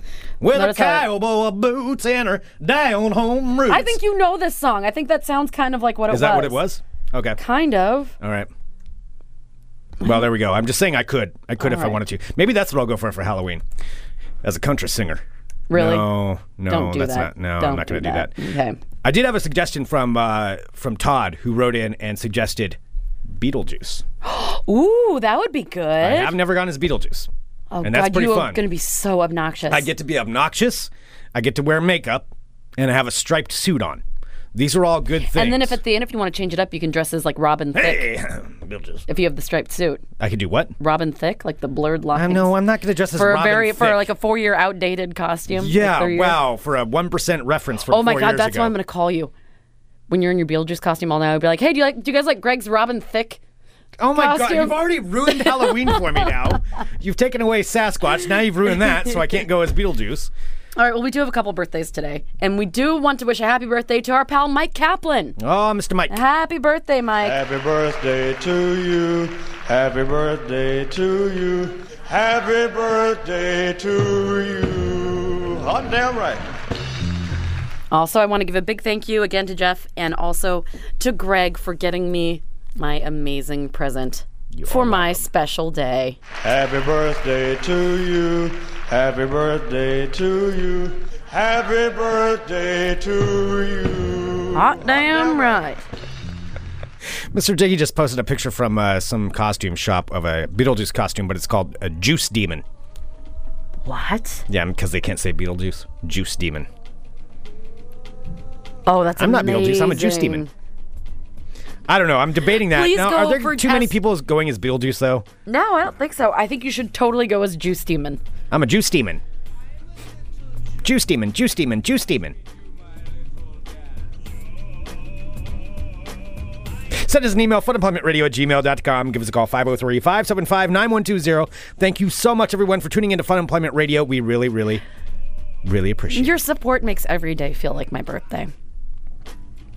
notice how cowboy boots and her down home roots. I think you know this song. I think that sounds kind of like what it was. Is that what it was? Okay. Kind of. All right. Well, there we go. I'm just saying I could. I could if I wanted to. Maybe that's what I'll go for for Halloween as a country singer. Really? No, no, Don't do that's that. not. No, Don't I'm not do going to do that. that. Okay. I did have a suggestion from uh, from Todd who wrote in and suggested Beetlejuice. Ooh, that would be good. I've never gone as Beetlejuice. oh and that's God, pretty you are fun. going to be so obnoxious. I get to be obnoxious. I get to wear makeup and I have a striped suit on. These are all good things. And then if at the end, if you want to change it up, you can dress as like Robin Thicke Hey, Beetlejuice. if you have the striped suit. I could do what? Robin Thicke, like the blurred lines. I know I'm not going to dress as for Robin a very for Thicke. like a four year outdated costume. like, Yeah, three years. wow, for a one percent reference from Oh my four God, years that's ago. why I'm going to call you when you're in your Beetlejuice costume all night. I'll be like, hey, do you like? Do you guys like Greg's Robin Thicke? Oh my costume. god, you've already ruined Halloween for me now. You've taken away Sasquatch, now you've ruined that, so I can't go as Beetlejuice. All right, well, we do have a couple birthdays today, and we do want to wish a happy birthday to our pal Mike Kaplan. Oh, Mr. Mike. Happy birthday, Mike. Happy birthday to you. Happy birthday to you. Happy birthday to you. Hot damn right. Also, I want to give a big thank you again to Jeff and also to Greg for getting me my amazing present for my special day. Happy birthday to you. Happy birthday to you. Happy birthday to you. Hot damn right. Mr. Diggy just posted a picture from uh, some costume shop of a Beetlejuice costume, but it's called a Juice Demon. What? Yeah, because they can't say Beetlejuice. Juice Demon. Oh, that's I'm not Beetlejuice, I'm a Juice Demon. amazing. I don't know. I'm debating that. Please now, go are there for too many Cas- people going as Beetlejuice though? No, I don't think so. I think you should totally go as Juice Demon. I'm a Juice Demon. Juice Demon. Juice Demon. Juice Demon. Send us an email, funemploymentradio at gmail.com. Give us a call, 503 575 9120. Thank you so much, everyone, for tuning in to Fun Employment Radio. We really, really, really appreciate it. Your support makes every day feel like my birthday.